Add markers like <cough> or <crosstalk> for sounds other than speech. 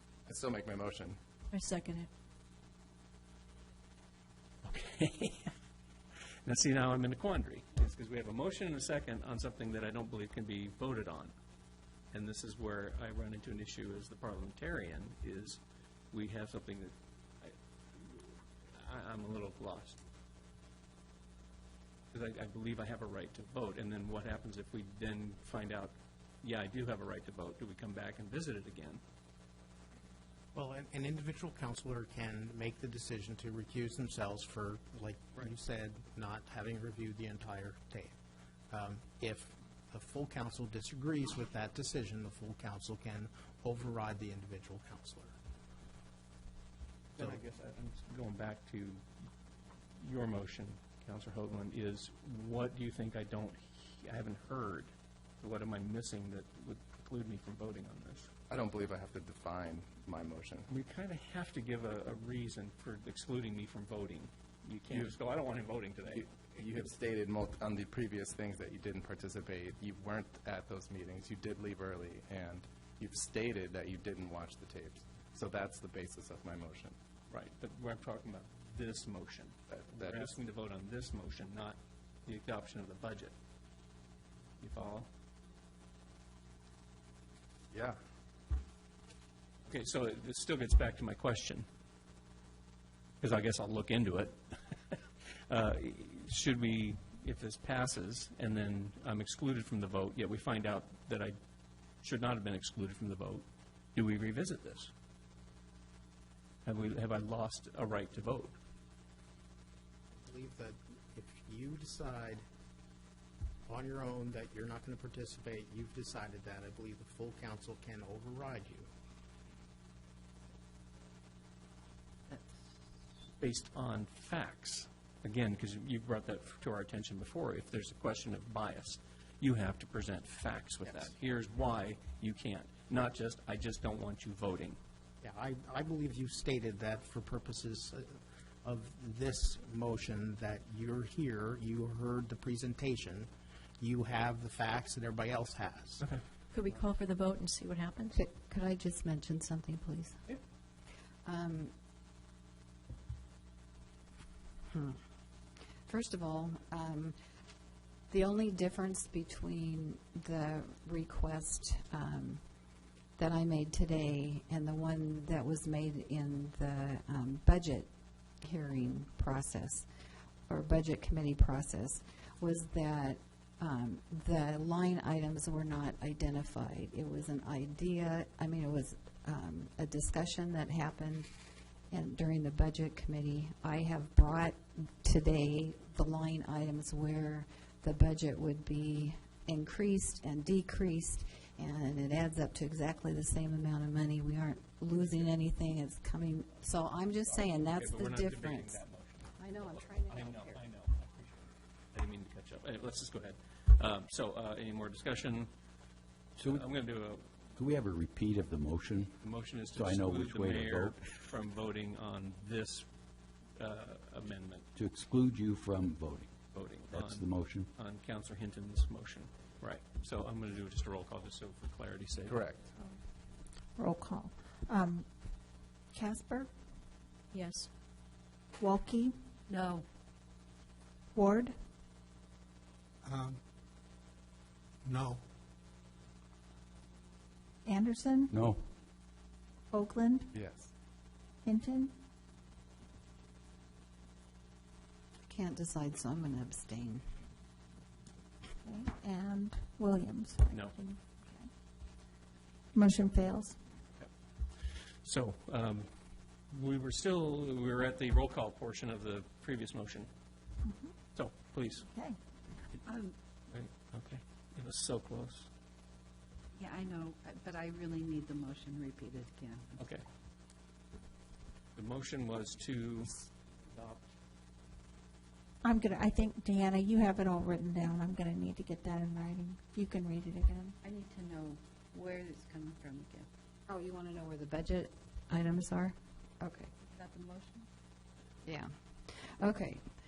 I still make my motion. I second it. Okay. <laughs> Now, see, now I'm in a quandary. It's because we have a motion and a second on something that I don't believe can be voted on. And this is where I run into an issue as the parliamentarian, is we have something that I- I, I'm a little lost. Because I, I believe I have a right to vote, and then what happens if we then find out, yeah, I do have a right to vote? Do we come back and visit it again? Well, an, an individual counselor can make the decision to recuse themselves for, like you said, not having reviewed the entire tape. Um, If the full council disagrees with that decision, the full council can override the individual counselor. Then I guess I- I'm just going back to your motion, Counselor Hoagland, is what do you think I don't, he- I haven't heard? What am I missing that would preclude me from voting on this? I don't believe I have to define my motion. We kind of have to give a, a reason for excluding me from voting. You can't just go, I don't want him voting today. You- You have stated mul- on the previous things that you didn't participate, you weren't at those meetings, you did leave early, and you've stated that you didn't watch the tapes. So that's the basis of my motion. Right, but we're talking about this motion. That- that We're is- asking to vote on this motion, not the adoption of the budget. You follow? Yeah. Okay, so it it still gets back to my question, because I guess I'll look into it. <laughs> Uh, Should we, if this passes, and then I'm excluded from the vote, yet we find out that I should not have been excluded from the vote, do we revisit this? Have we, have I lost a right to vote? I believe that if you decide on your own that you're not going to participate, you've decided that, I believe the full council can override you. Based on facts, again, because you brought that to our attention before, if there's a question of bias, you have to present facts with that. Yes. Here's why you can't, not just, I just don't want you voting. Yeah, I, I believe you stated that for purposes uh, of this motion, that you're here, you heard the presentation, you have the facts that everybody else has. Could we call for the vote and see what happens? Could could I just mention something, please? Um, hmm. First of all, um, the only difference between the request um, that I made today and the one that was made in the um, budget hearing process or budget committee process was that um, the line items were not identified. It was an idea, I mean, it was um, a discussion that happened and during the budget committee. I have brought today the line items where the budget would be increased and decreased, and it adds up to exactly the same amount of money. We aren't losing anything, it's coming, so I'm just saying, that's Okay, but the we're not debating difference. that motion. I know, I'm trying to I help know, here. I know, I appreciate it. I didn't mean to catch up. Anyway, Let's just go ahead. Um, So, uh, any more discussion? Uh, So we- I'm going to do a, Do we have a repeat of the motion? the motion is to So I know exclude which the way to mayor vote. from voting on this uh, amendment, To exclude you from voting? voting That's the on, motion? on Counselor Hinton's motion. Right. So I'm going to do just a roll call, just so for clarity's sake. Correct. Roll call. Um, Casper, Yes. Walke, No. Ward, No. Anderson, No? Oakland, Yes. Hinton, Can't decide, so I'm going to abstain. okay, and Williams. No. Motion fails. So, um, we were still, we were at the roll call portion of the previous motion. So, please. Okay. Um, Right, Okay. It was so close. Yeah, I know, uh, but I really need the motion repeated again. Okay. The motion was to, I'm gonna, I think, Deanna, you have it all written down. I'm gonna need to get that in writing. You can read it again. I need to know where it's coming from again. Oh, you want to know where the budget items are? Okay. Is that the motion? Yeah. Okay.